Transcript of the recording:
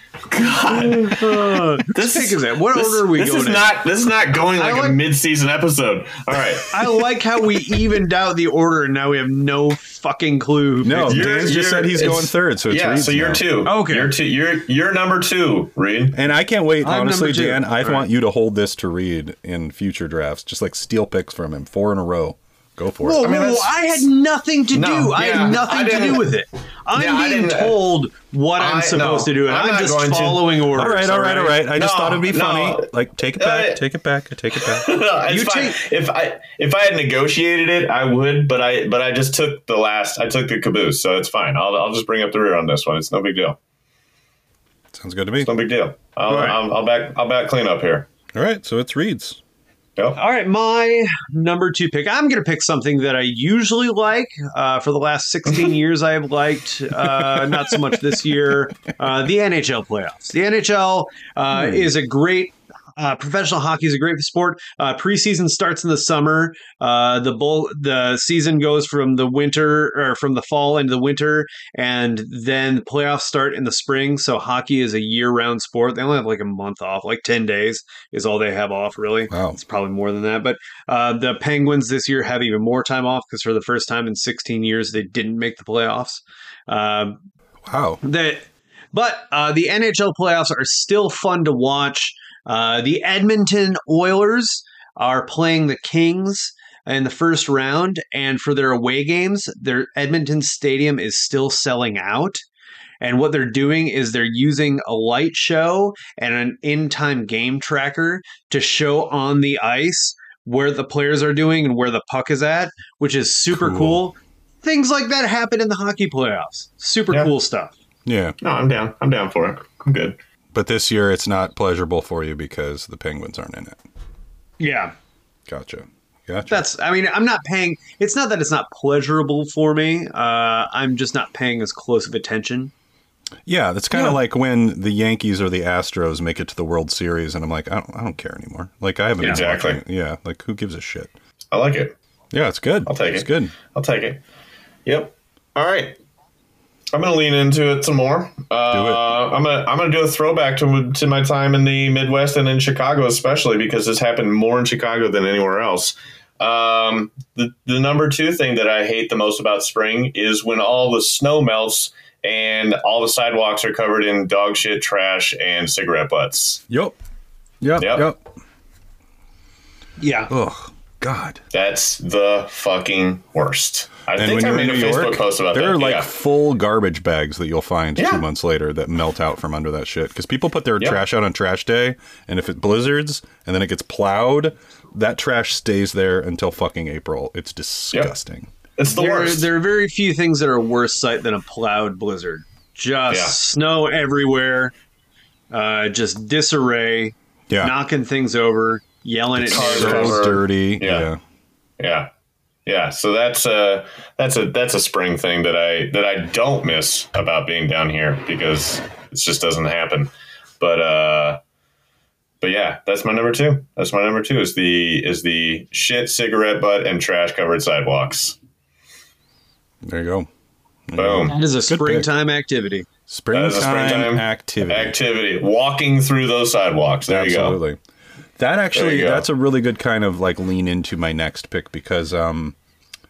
God, this pick is it. What this, order are we this going? is in? not this is not going I like, a like- mid-season episode. All right, I like how we evened out the order, and now we have no fucking clue. Who No, picked You're- Dan's just you're- said he's it's- going third, so it's yeah. Reed's So you're now. two. Okay. you're two. You're you're number two, Reed. And I can't wait, I'm honestly, number two. Dan. I All want right. you to hold this to read in future drafts, just like steal picks from him, four in a row. Go for Whoa, it. I mean, whoa, that's- whoa, I had nothing to No, do. I yeah, had nothing I to do didn't- with it. I'm Yeah, I being didn't, uh, told what I, I- am supposed to no, do, and I'm I'm, not going just to. following orders. All right, all right, all right. I just No, thought it'd be no. funny. Like, take it back, Uh, take it back, I take it back. it's You fine. if I if I had negotiated it, I would, but I but I just took the last. I took the caboose, so it's fine. I'll I'll just bring up the rear on this one. It's no big deal. Sounds good to me. No big deal. I'll, All right. I'll, I'll back I'll back clean up here. All right, so it's Reed's. Yep. All right, my number two pick. I'm going to pick something that I usually like. Uh, for the last 16 years, I have liked. Uh, not so much this year. Uh, the NHL playoffs. The NHL uh, is a great. Uh, professional hockey is a great sport. Uh, preseason starts in the summer. Uh, the bull, the season goes from the winter or from the fall into the winter, and then playoffs start in the spring. So hockey is a year-round sport. They only have like a month off, like ten days is all they have off, really. Wow. It's probably more than that. But uh, the Penguins this year have even more time off because for the first time in 16 years, they didn't make the playoffs. Um, Wow. that, but uh, the NHL playoffs are still fun to watch. Uh, the Edmonton Oilers are playing the Kings in the first round, and for their away games, their Edmonton Stadium is still selling out. And what they're doing is they're using a light show and an in time game tracker to show on the ice where the players are doing and where the puck is at, which is super Cool. cool. Things like that happen in the hockey playoffs. Super Yeah. cool stuff. Yeah. No, I'm down. I'm down for it. I'm good. But this year it's not pleasurable for you because the Penguins aren't in it. Yeah. Gotcha. Gotcha. That's, I mean, I'm not paying, it's not that it's not pleasurable for me. Uh, I'm just not paying as close of attention. yeah, that's kind of Yeah. like when the Yankees or the Astros make it to the World Series, and I'm like, I don't, I don't care anymore. Like, I haven't been Yeah. watching Exactly. it. Yeah, like, who gives a shit? I like it. Yeah, it's good. I'll take it's it. good. I'll take it. Yep. All right. I'm gonna lean into it some more. Uh, Do it. I'm gonna I'm gonna do a throwback to to my time in the Midwest and in Chicago, especially because this happened more in Chicago than anywhere else. Um, the the number two thing that I hate the most about spring is when all the snow melts and all the sidewalks are covered in dog shit, trash, and cigarette butts. Yep. Yep. Yep. Yep. Yeah. Ugh. God. That's the fucking worst. I think I made a Facebook post about there that. are like yeah. full garbage bags that you'll find Yeah. two months later that melt out from under that shit. Because people put their Yep. trash out on trash day, and if it blizzards and then it gets plowed, that trash stays there until fucking April. It's disgusting. it's the There, worst. there are very few things that are a worse sight than a plowed blizzard. Just Yeah. snow everywhere, uh, just disarray, Yeah. knocking things over, yelling at Cars neighbors. over. so dirty. Yeah. Yeah. Yeah. Yeah, so that's a that's a that's a spring thing that I that I don't miss about being down here because it just doesn't happen. But uh but yeah, that's my number 2. That's my number 2 is the is the shit cigarette butt and trash covered sidewalks. There you go. Boom. That is a pick. springtime activity. Springtime, springtime activity. Activity, walking through those sidewalks. There you go. Absolutely. That actually you go. that's a really good kind of like lean into my next pick because um